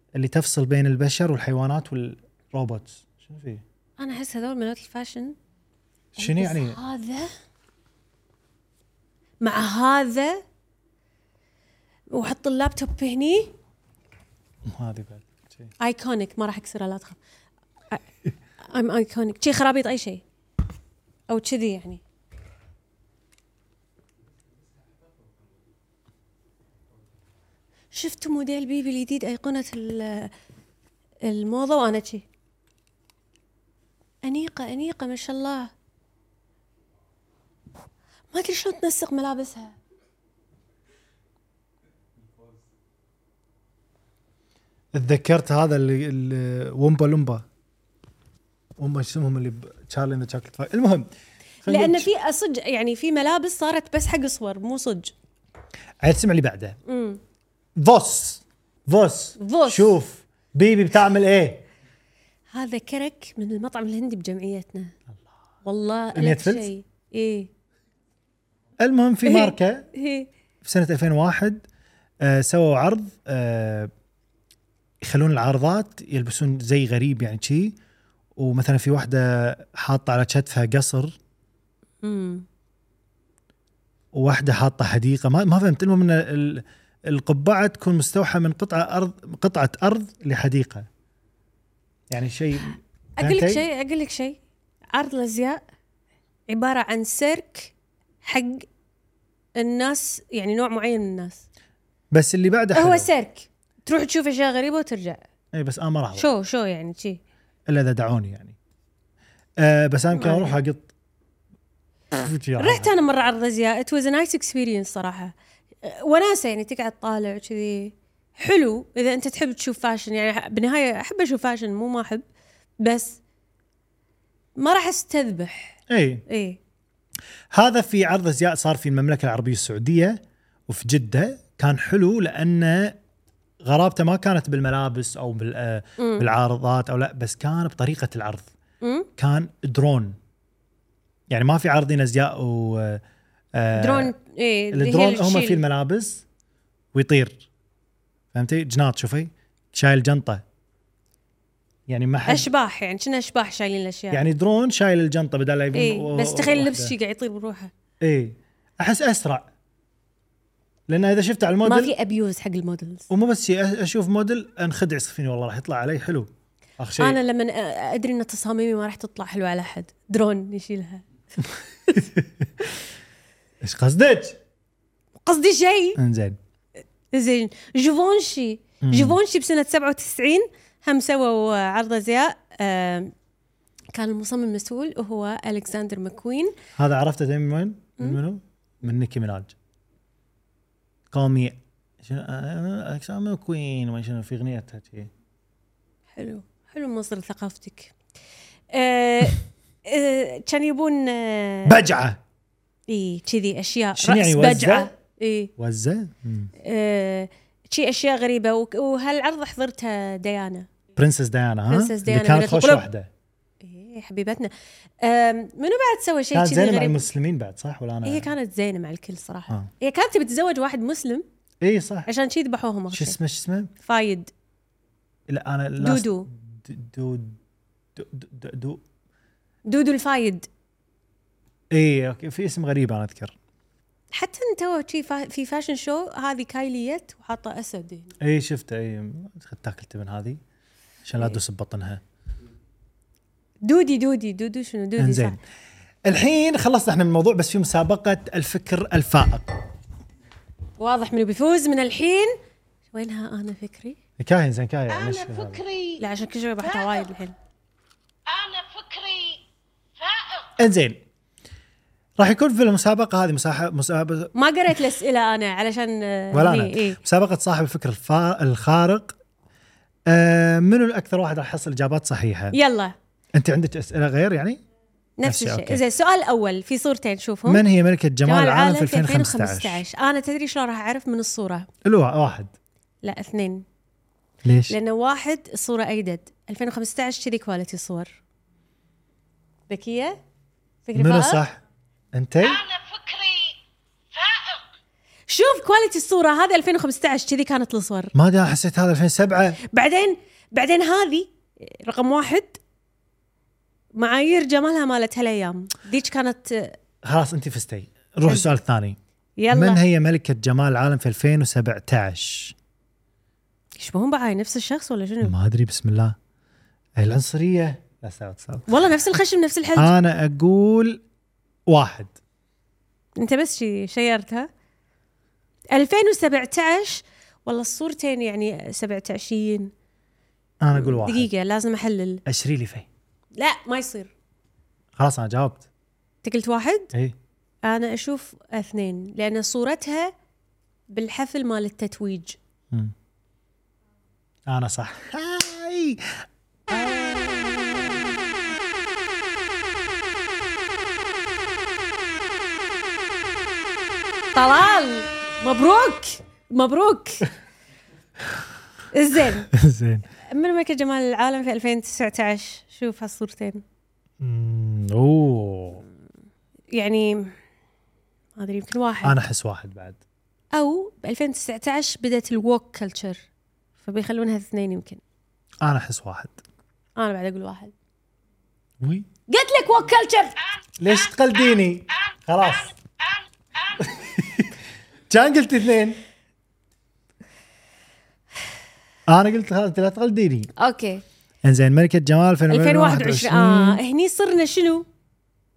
اللي تفصل بين البشر والحيوانات والروبوتس شنو فيه؟ انا احس هذول ملوت الفاشن شنو يعني؟ هذا مع هذا وحط اللابتوب هني هذه بعد شيء ايكونيك ما راح اكسرها لا تخاف ام ايكونيك شي خرابيط اي شيء او كذي يعني شفت موديل بيبي الجديد ايقونه ال- الموضه وانا شي انيقه انيقه ما شاء الله ما ادري شلون تنسق ملابسها تذكرت هذا اللي اللي- ومبا لومبا ومبا شو اسمهم اللي تشارلي اند تشوكلت فاكتوري المهم خلينا لان نقول- في صج يعني في ملابس صارت بس حق صور مو صج عاد اسمع اللي بعده فوس فوس فوس. شوف بيبي بتعمل ايه هذا كرك من المطعم الهندي بجمعيتنا والله إن ألف يتفلت؟ شيء ايه المهم في ماركه إيه. في سنه 2001 آه سووا عرض آه يخلون العارضات يلبسون زي غريب يعني شي ومثلا في واحده حاطه على كتفها قصر أمم. وواحده حاطه حديقه ما ما فهمت المهم ان ال- القبعه تكون مستوحى من قطعه ارض قطعه ارض لحديقه يعني شيء اقول لك فهمتي؟ شيء اقول لك شيء عرض الازياء عباره عن سيرك حق الناس يعني نوع معين من الناس بس اللي بعده هو حلو. سيرك تروح تشوف اشياء غريبه وترجع اي بس انا ما راح أروح. شو شو يعني شي الا اذا دعوني يعني آه بس انا يمكن ما اروح اقط رحت انا مره عرض ازياء ات واز نايس اكسبيرينس صراحه أه، وناسه يعني تقعد طالع كذي حلو اذا انت تحب تشوف فاشن يعني أح- بالنهايه احب اشوف فاشن مو ما احب بس ما راح إيه. استذبح اي اي هذا في عرض ازياء صار في المملكه العربيه السعوديه وفي جده كان حلو لانه غرابته ما كانت بالملابس او بال- آه، بالعارضات او لا بس كان بطريقه العرض مم. كان درون يعني ما في عارضين ازياء و آه، درون اي اللي هي الدرون هم الشيل. في الملابس ويطير فهمتي جناط شوفي شايل جنطه يعني ما حد اشباح يعني كنا اشباح شايلين الاشياء يعني يعني درون شايل الجنطه بدل لا يبون اي و- بس تخيل واحدة. لبس شي قاعد يطير بروحه اي احس اسرع لان اذا شفت على ما الموديل في ابيوز حق المودلز ومو بس شي، أ- اشوف موديل انخدع صفيني والله راح يطلع علي حلو اخ شيء انا لما أ- ادري ان تصاميمي ما راح تطلع حلوه على احد درون يشيلها ايش قصدك؟ قصدي شيء انزين زين جوفونشي جوفونشي بسنة 97 هم سووا عرض ازياء آم، كان المصمم المسؤول وهو الكسندر ماكوين هذا عرفته تدري من وين؟ من منو؟ من نيكي ميناج قومي شنو آه، اكسام كوين ما شنو في اغنيتها شي حلو حلو مصدر ثقافتك آه، آه، كان يبون آه، بجعه اي كذي اشياء شنو يعني راس وزة؟ بجعه اي وزه مم. آه، شي اشياء غريبه وك- وهالعرض حضرتها ديانا برنسس ديانا ها برنسس ديانا اللي كانت بنت خوش القلوب. واحده اي حبيبتنا آم، منو بعد سوى شيء كانت كذي زينه مع غريب المسلمين بعد صح ولا انا هي كانت زينه مع الكل صراحه آه. هي كانت تبي تتزوج واحد مسلم اي إيه، صح عشان شي ذبحوهم اخر شو شيء اسمه شو اسمه فايد لا انا last- دودو. د- دو دو دو, دو. دودو الفايد اي اوكي إيه، في اسم غريب انا اذكر حتى ان تو شي فا- في فاشن شو هذه كايليت وحاطه اسد هنا. اي إيه، شفته اي تاكل تبن هذه عشان لا إيه. تدوس ببطنها دودي دودي دودو شنو دودي صح انزين الحين خلصنا احنا من الموضوع بس في مسابقه الفكر الفائق واضح منو بيفوز من الحين وينها انا فكري؟ كاهن زين كاهن أنا ليش فكري لا عشان كل شوي بحطها وايد الحين أنا فكري فائق انزين راح يكون في المسابقه هذه مساحه مسابقه ما قريت الاسئله انا علشان آه، ولا هني، انا إيه. مسابقه صاحب الفكر الفا... الخارق آه منو الاكثر واحد راح يحصل اجابات صحيحه يلا انت عندك اسئله غير يعني نفس نفسي، الشيء أوكي. زين السؤال الاول في صورتين شوفهم من هي ملكه جمال العالم في 2015 2015 انا تدري شلون راح اعرف من الصوره الوا واحد لا اثنين ليش لانه واحد الصوره ايدد 2015 كذي كواليتي صور ذكيه فكري منو فائق؟ صح انت أنا فكري فائق شوف كواليتي الصوره هذه 2015 كذي كانت الصور ما ادري أنا حسيت هذا 2007 بعدين بعدين هذه رقم واحد معايير جمالها مالت هالايام ذيك كانت خلاص انت فزتي نروح السؤال الثاني يلا من هي ملكه جمال العالم في 2017 يشبهون بعض نفس الشخص ولا شنو؟ ما ادري بسم الله العنصريه لا استوعب صعب والله نفس الخشم نفس الحلج انا اقول واحد انت بس شي شيرتها 2017 والله الصورتين يعني 17 انا اقول واحد دقيقه دقيقة لازم احلل اشري لي فيه لا ما يصير خلاص انا جاوبت إيه، انت قلت واحد اي انا اشوف اثنين لان صورتها بالحفل مال التتويج انا صح هاي طلال مبروك مبروك زين زين من ملكة جمال العالم في 2019 شوف هالصورتين أمم، اوه يعني ما ادري يمكن واحد انا احس واحد بعد او ب 2019 بدات الووك كلتشر فبيخلونها اثنين يمكن انا احس واحد انا بعد اقول واحد وي قلت لك ووك كلتشر ليش تقلديني خلاص كان قلت اثنين انا قلت خلاص أنت لا تقلديني اوكي انزين ملكة جمال في 2021 اه هني صرنا شنو؟